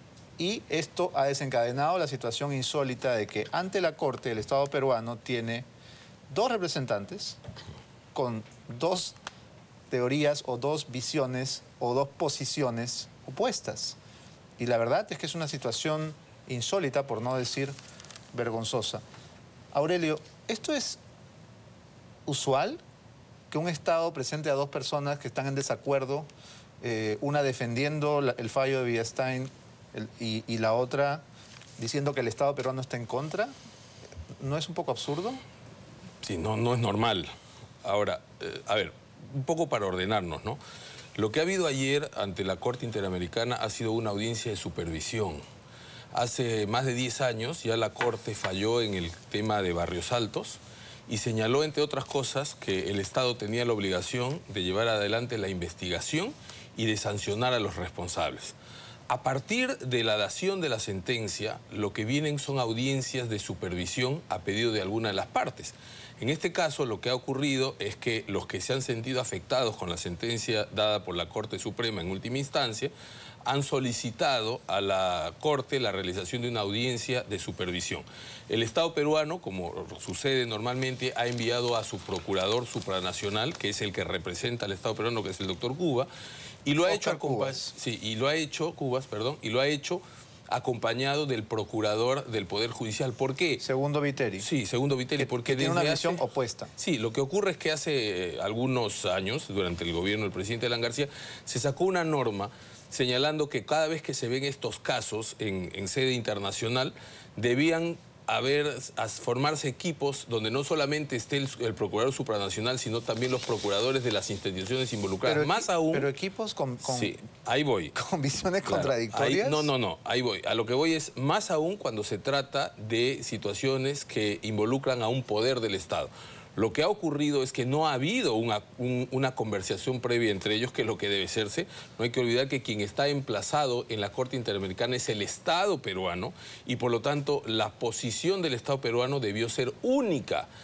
Y esto ha desencadenado la situación insólita de que ante la Corte el Estado peruano tiene dos representantes con dos teorías o dos visiones o dos posiciones opuestas. Y la verdad es que es una situación insólita, por no decir vergonzosa. Aurelio, ¿esto es usual que un Estado presente a dos personas que están en desacuerdo, eh, una defendiendo el fallo de Villestein y, la otra diciendo que el Estado peruano está en contra? ¿No es un poco absurdo? Sí, no, no es normal. Ahora, eh, a ver, un poco para ordenarnos, ¿no? Lo que ha habido ayer ante la Corte Interamericana ha sido una audiencia de supervisión. Hace más de 10 años ya la Corte falló en el tema de Barrios Altos y señaló, entre otras cosas, que el Estado tenía la obligación de llevar adelante la investigación y de sancionar a los responsables. A partir de la dación de la sentencia, lo que vienen son audiencias de supervisión a pedido de alguna de las partes. En este caso, lo que ha ocurrido es que los que se han sentido afectados con la sentencia dada por la Corte Suprema en última instancia, han solicitado a la Corte la realización de una audiencia de supervisión. El Estado peruano, como sucede normalmente, ha enviado a su procurador supranacional, que es el que representa al Estado peruano, que es el doctor Cuba, y lo ha hecho Cubas. Sí, y lo ha hecho Cubas, perdón, y lo ha hecho acompañado del procurador del Poder Judicial. ¿Por qué? Segundo Viteri. Sí, segundo Viteri, porque tiene una visión opuesta. Sí, lo que ocurre es que hace eh, algunos años, durante el gobierno del presidente Alan García, se sacó una norma señalando que cada vez que se ven estos casos en, en sede internacional, debían haber, a formarse equipos donde no solamente esté el, procurador supranacional, sino también los procuradores de las instituciones involucradas. Más aún... Pero equipos con... sí, ahí voy. ¿Con visiones contradictorias? no, no, no, ahí voy. A lo que voy es más aún cuando se trata de situaciones que involucran a un poder del Estado. Lo que ha ocurrido es que no ha habido una, conversación previa entre ellos, que es lo que debe hacerse. No hay que olvidar que quien está emplazado en la Corte Interamericana es el Estado peruano y por lo tanto la posición del Estado peruano debió ser única.